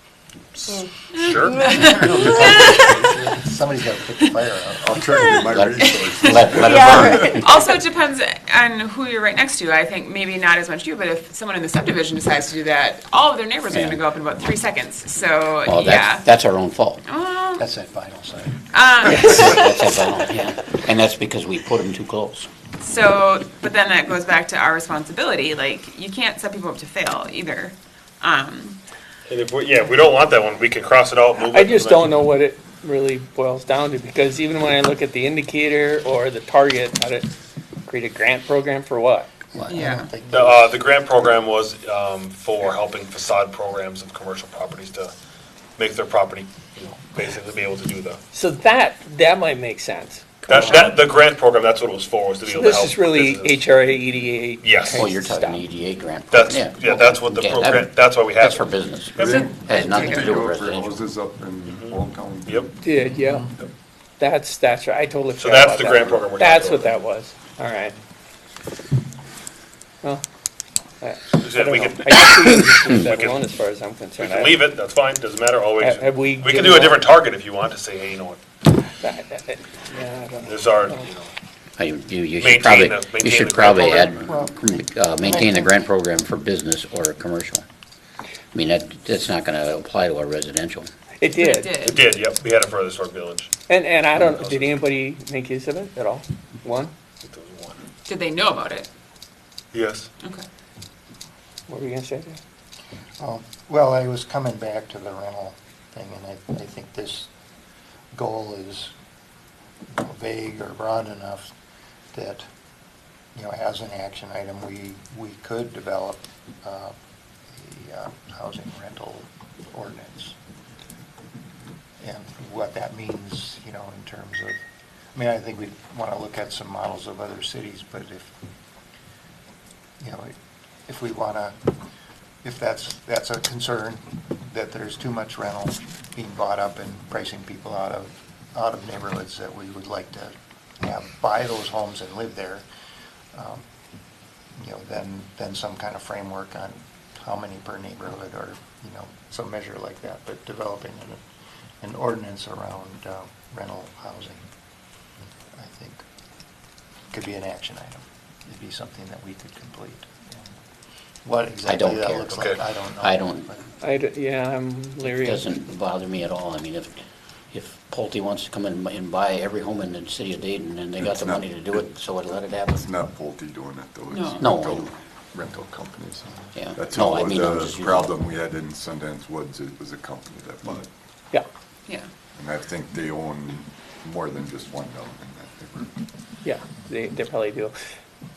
Sure, Somebody's got to put the fire out. Let- Alternative might resource. Let, let it burn. Yeah. Also, it depends on who you're right next to. I think maybe not as much you, but if someone in the subdivision decides to do that, all of their neighbors are Yeah. gonna go up in about three seconds, so, Well, yeah. that's, that's our own fault. Oh. Well, That's that vinyl side. Ah. That's our own, yeah. And that's because we put them too close. So, but then that goes back to our responsibility, like, you can't set people up to fail either. Um, and if, we- yeah, if we don't want that one, we can cross it out, move it. I just don't know what it really boils down to, because even when I look at the indicator or the target, how to create a grant program for what? yeah, The, uh, the grant program was, um, for helping facade programs of commercial properties to make their property, you know, basically be able to do the, So that, that might make sense. that, that, the grant program, that's what it was for, was to be So able to this help. is really businesses. HRA, EDA. Yes. Oh, you're talking Stop. EDA grant. That's, program. yeah, that's what the Yeah, program, that- that's why we have. That's for it. business. That's it. Has nothing to do with For residential. Houses up in Old Town. Yep. Did, yeah. That's, that's right, I totally So forgot that's about the that. grant program we're. gonna That's do. what that was, all right. Well, I I Yeah, don't We know. I can, guess we can just leave that can- alone as far as I'm we concerned. can I- leave it, that's fine, doesn't matter, always. Have- have we We can given do a all- different target if you want to say, hey, you know what, I- I- yeah, I don't know. there's our, you know, I- You you Maintain should probably, the- maintain you should the grant probably add, program. uh, maintain the grant program for business or commercial. I mean, that, that's not going to apply to our residential. It it did, we did. did, yep, we had it for the Sword Village. and, and I don't, did anybody make use of it at all? One? I think there was one. Did they know about it? Yes. Okay. What were you gonna say there? Oh, Well, I was coming back to the rental thing, and I, I think this goal is vague or broad enough that, you know, as an action item, we, we could develop uh, the uh, housing rental ordinance. And what that means, you know, in terms of, I mean, I think we want to look at some models of other cities, but if, you know, if we want to if that's, that's a concern, that there's too much rental being bought up and pricing people out of, out of neighborhoods that we would like to have, buy those homes and live there, um, you know, then, then some kind of framework on how many per neighborhood or, you know, some measure like that, but developing an, an ordinance around uh, rental housing, I think, could be an action item. It'd be something that we could complete. What don't exactly that care. looks like, Okay. I don't know. I don't- but- I, d- yeah, I'm It leery. of- doesn't bother me at all. I mean, if, if Pulte wants to come in and buy every home in the city of Dayton and they got the money to do it, so I'd let it happen. It's not Pulte doing it though. No. it's No. rental- Rental companies. Yeah. That's No, I what mean, I'm just the using- problem we had in Sundance Woods, it was a company that bought it. Yeah, Yeah. And I think they own more than just one building. I think we're- yeah, they, they probably do.